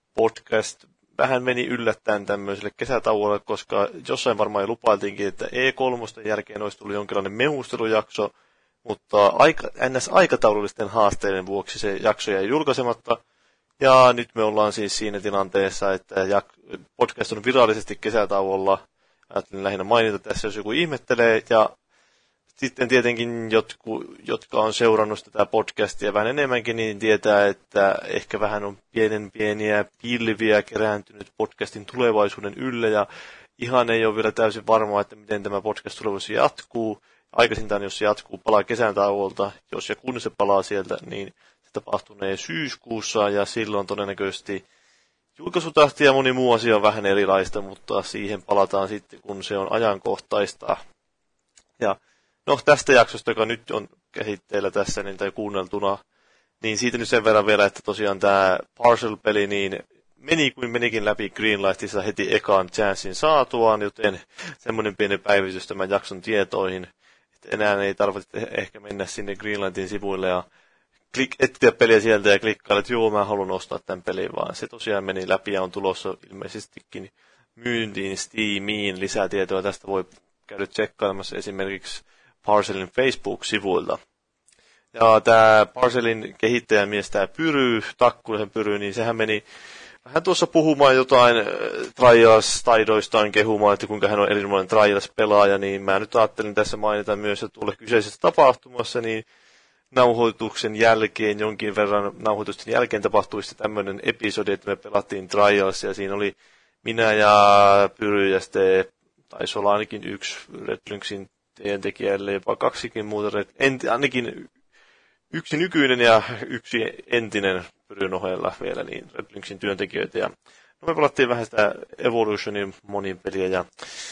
podcast vähän meni yllättäen tämmöiselle kesätauolle, koska jossain varmaan jo lupailtiinkin, että E3 jälkeen olisi tullut jonkinlainen mehustelujakso, mutta aika, ns. aikataulullisten haasteiden vuoksi se jakso jäi julkaisematta. Ja nyt me ollaan siis siinä tilanteessa, että podcast on virallisesti kesätauolla. Ajattelin lähinnä mainita tässä, jos joku ihmettelee. Ja sitten tietenkin jotku, jotka on seurannut tätä podcastia vähän enemmänkin, niin tietää, että ehkä vähän on pienen pieniä pilviä kerääntynyt podcastin tulevaisuuden ylle ja ihan ei ole vielä täysin varmaa, että miten tämä podcast tulevaisuudessa jatkuu. Aikaisintaan, jos se jatkuu, palaa kesän tauolta. Jos ja kun se palaa sieltä, niin se tapahtunee syyskuussa ja silloin todennäköisesti julkaisutahti ja moni muu asia on vähän erilaista, mutta siihen palataan sitten, kun se on ajankohtaista. Ja no tästä jaksosta, joka nyt on käsitteellä tässä niin, tai kuunneltuna, niin siitä nyt sen verran vielä, että tosiaan tämä Parcel-peli, niin meni kuin menikin läpi Greenlightissa heti ekaan chanssin saatuaan, joten semmoinen pieni päivitys tämän jakson tietoihin, että enää ei tarvitse ehkä mennä sinne Greenlightin sivuille ja klik, etsiä peliä sieltä ja klikkaa, että joo, mä haluan ostaa tämän pelin, vaan se tosiaan meni läpi ja on tulossa ilmeisestikin myyntiin Steamiin. Lisätietoa tästä voi käydä tsekkailemassa esimerkiksi Parcelin Facebook-sivuilta. Ja tämä Parcelin kehittäjämies, tämä Pyry, Takkunen Pyry, niin sehän meni vähän tuossa puhumaan jotain äh, Trials-taidoistaan kehumaan, että kuinka hän on erinomainen Trials-pelaaja, niin mä nyt ajattelin tässä mainita myös, että tuolle kyseisessä tapahtumassa, niin nauhoituksen jälkeen, jonkin verran nauhoitusten jälkeen tapahtui sitten tämmöinen episodi, että me pelattiin Trials ja siinä oli minä ja Pyry ja sitten taisi olla ainakin yksi Red Lynxin tekijälle, jopa kaksikin muuta, en, ainakin yksi nykyinen ja yksi entinen Pyryn ohella vielä niin Red Lynxin työntekijöitä. Ja, no me pelattiin vähän sitä Evolutionin monin peliä ja